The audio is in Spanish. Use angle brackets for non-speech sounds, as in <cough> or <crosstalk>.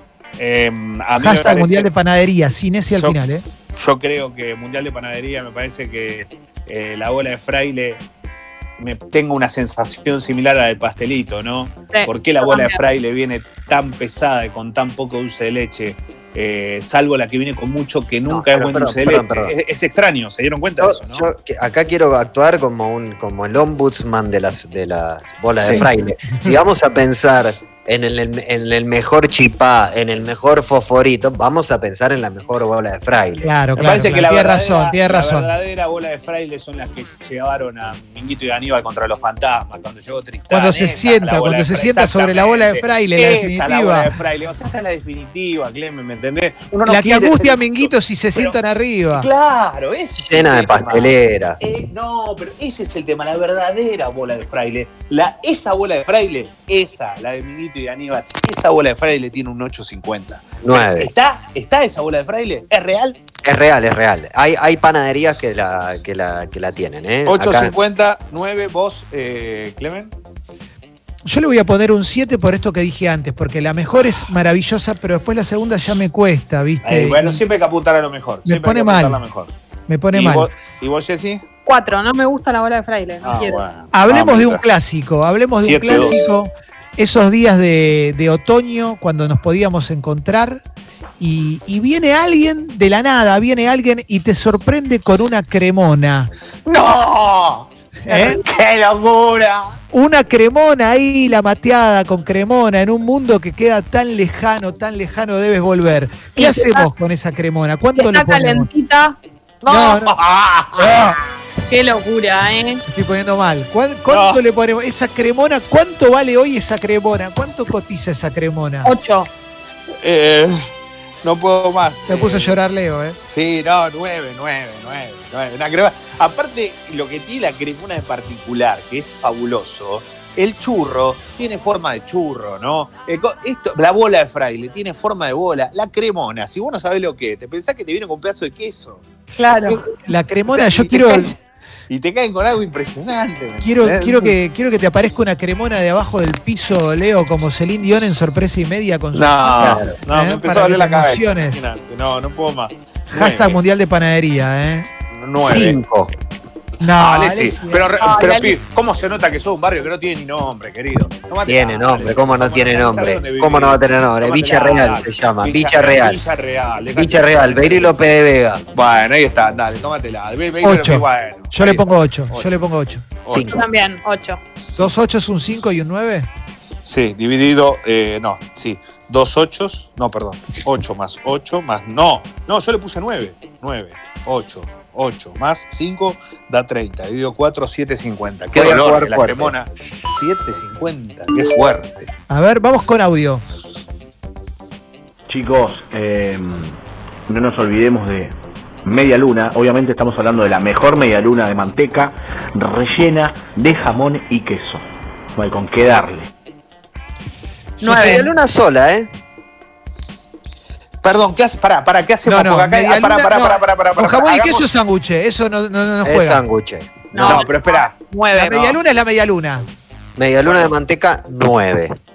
Eh, a mí me Hashtag parece- mundial de panadería, sin ese al Yo- final, ¿eh? Yo creo que Mundial de Panadería me parece que eh, la bola de fraile me tengo una sensación similar a la del pastelito, ¿no? ¿Por qué la bola de fraile viene tan pesada y con tan poco dulce de leche? Eh, salvo la que viene con mucho que No, nunca pero, es buen perdón, dulce de perdón, leche. perdón. Es, es extraño, se dieron cuenta Yo- de eso, ¿no? yo que- acá quiero actuar como un como el ombudsman de las de las bolas Sí. de fraile. Si vamos a pensar en el, en el mejor chipá, en el mejor fosforito, vamos a pensar en la mejor bola de fraile. Ah, Claro, me claro. parece que claro. la Tienes verdadera, razón, tienes la razón. verdadera bola de fraile son las que llevaron a Minguito y Aníbal contra los fantasmas, cuando llegó Tristán. Cuando se esa es la sienta, bola cuando de se fraile, sienta sobre la bola de exactamente. fraile, la Esa es la bola de definitiva. fraile. O sea, esa es la definitiva, Clemen, ¿me entendés? Uno no La que quiere angustia a ser- Minguito si se Pero- sientan arriba. Claro, ese es el Cena de tema. pastelera. Eh, no, pero ese es el tema, la verdadera bola de fraile. La, esa bola de fraile, esa, la de Minguito y Aníbal, esa bola de fraile tiene un 850. 9. ¿Está, ¿Está esa bola de fraile? ¿Es real? Es real, es real. Hay, hay panaderías que la, que la, que la tienen, ¿eh? Acá- 850, 9, vos, eh, Clemen. Yo le voy a poner un 7 por esto que dije antes, porque la mejor es maravillosa, pero después la segunda ya me cuesta, ¿viste? Eh, bueno, siempre hay que apuntar a lo mejor. siempre pone hay que apuntar mal. a lo mejor. me pone ¿Y, mal. Vos, ¿Y vos, Jessy? 4. No me gusta la bola de fraile. No Ah, quiero. bueno. Hablemos Vamos, de un está. clásico, hablemos de un 7-2. clásico. Esos días de, de otoño, cuando nos podíamos encontrar, y, y viene alguien de la nada, viene alguien y te sorprende con una cremona. ¡No! ¿eh? ¡Qué locura! Una cremona ahí, la mateada con cremona, en un mundo que queda tan lejano, tan lejano, debes volver. Y ¿Qué que hacemos con esa cremona? ¿Cuánto Está le ponemos? calentita. No, no. Qué locura, ¿eh? Me Estoy poniendo mal. ¿Cuán- ¿Cuánto No. le ponemos? Esa cremona, ¿cuánto vale hoy esa cremona? ¿Cuánto cotiza esa cremona? 8. <laughs> Eh, no puedo más. Se puso a Eh, llorar Leo, ¿eh? Sí, no, nueve, nueve, nueve, nueve. Una crema. Aparte, lo que tiene la cremona de particular, que es fabuloso, el churro tiene forma de churro, ¿no? El co- esto, la bola de fraile tiene forma de bola. La cremona, si vos no sabés lo que es, te pensás que te viene con un pedazo de queso. Claro. La cremona, O yo sea, y te <laughs> quiero, caen- Y te caen con algo impresionante. ¿me quiero, entendés? quiero, que, quiero que te aparezca una cremona de abajo del piso, Leo, como Celine Dion en sorpresa y media con su No, no, ¿Eh? me empezó Para a doler la que las cabeza. emociones. imagínate. No, no puedo más. hashtag Nueve, mundial de panadería, ¿eh? nueve. Cinco. No, Ah, Alexis, Alexis, pero, re- Ay, pero Alexis. Pib, ¿cómo se nota que sos un barrio que no tiene ni nombre, querido? Tómate Tiene la, nombre, Alexis. ¿cómo no tiene sabes nombre? dónde ¿Cómo no va a vivís? tener nombre? Tómatela, Villa Real dale. se llama, Villa Real. Villa Real. dejate- Villa Real, Beirilo P de Vega. Bueno, ahí está, dale, tómatela. Ve- ve- Ocho. ve- bueno, yo le ahí pongo 8, Ocho. yo le pongo 8. está, ocho. Cinco. También, 8. ¿Dos 8 es un 5 y un 9? Sí, dividido, eh, no, sí, dos ochos, no, perdón, ocho más ocho más, no, no, yo le puse nueve, nueve, ocho, ocho más cinco da treinta, dividido cuatro, siete cincuenta. Qué Voy a dolor jugar de la fuerte. cremona, siete cincuenta, qué fuerte. A ver, vamos con audio. Chicos, eh, no nos olvidemos de media luna. Obviamente estamos hablando de la mejor media luna de manteca, rellena de jamón y queso. No hay con qué darle. Yo sé- Regaló una sola, ¿eh? Perdón, ¿qué hace? Pará, pará, ¿qué hacemos? No, no, Porque acá, media ah, pará, luna, pará, no. pará, pará, pará, Con pará, jamón y hagamos- queso es sándwich, eso no, no, no Es juega. sándwich. No, No, pero espera. 9. La media luna es la media luna. Media luna de manteca, nueve.